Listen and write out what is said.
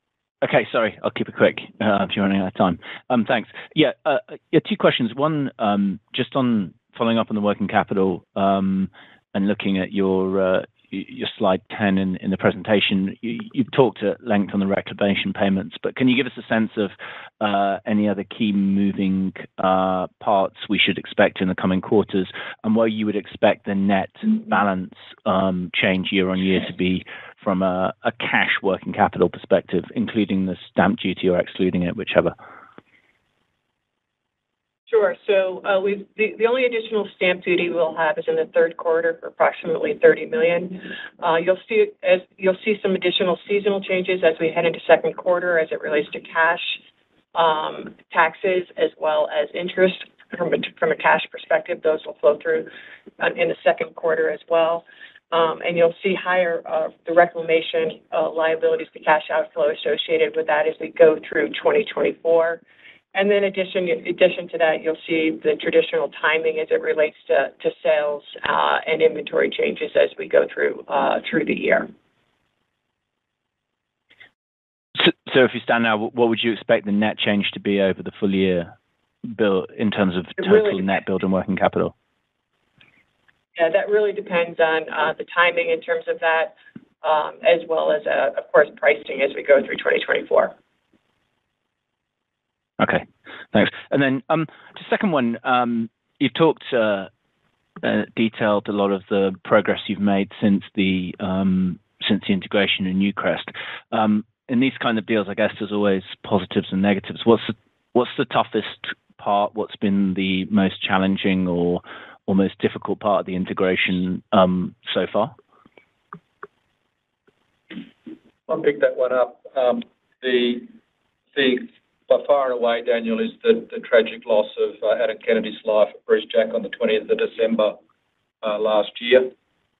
Okay, sorry, I'll keep it quick, uh, if you're running out of time. Um, Thanks. Yeah, uh, yeah, two questions. One, um, just on following up on the working capital, um, and looking at your uh, your slide 10 in in the presentation. You- You've talked at length on the reclamation payments, but can you give us a sense of uh, any other key moving uh, parts we should expect in the coming quarters, and where you would expect the net balance um, change year-on-year to be from a a cash working capital perspective, including the stamp duty or excluding it, whichever? Sure. So uh, the, only additional stamp duty we'll have is in the third quarter for approximately 30 million. Uh, you'll see as you'll see some additional seasonal changes as we head into second quarter as it relates to cash um, taxes as well as interest from a, from a cash perspective. Those will flow through uh, in the second quarter as well. Um, and you'll see higher uh, the reclamation liabilities, the cash outflow associated with that as we go through 2024. And then addition, addition to that, you'll see the traditional timing as it relates to, to sales uh, and inventory changes as we go through uh, through the year. So so if you stand now, what would you expect the net change to be over the full year bill in terms of total net build and working capital? Yeah, that really depends on uh, the timing in terms of that, um, as well as, uh, of course, pricing as we go through 2024. Okay, thanks. And then, um, the second one, um, you've talked uh, detailed a lot of the progress you've made since the um since the integration in Newcrest. In these kind of deals, I guess there's always positives and negatives. What's what's the toughest part? What's been the most challenging or most difficult part of the integration so far? I'll pick that one up. By far and away, Daniel, is the tragic loss of uh, Adam Kennedy's life at Brucejack on the 20th of December uh, last year.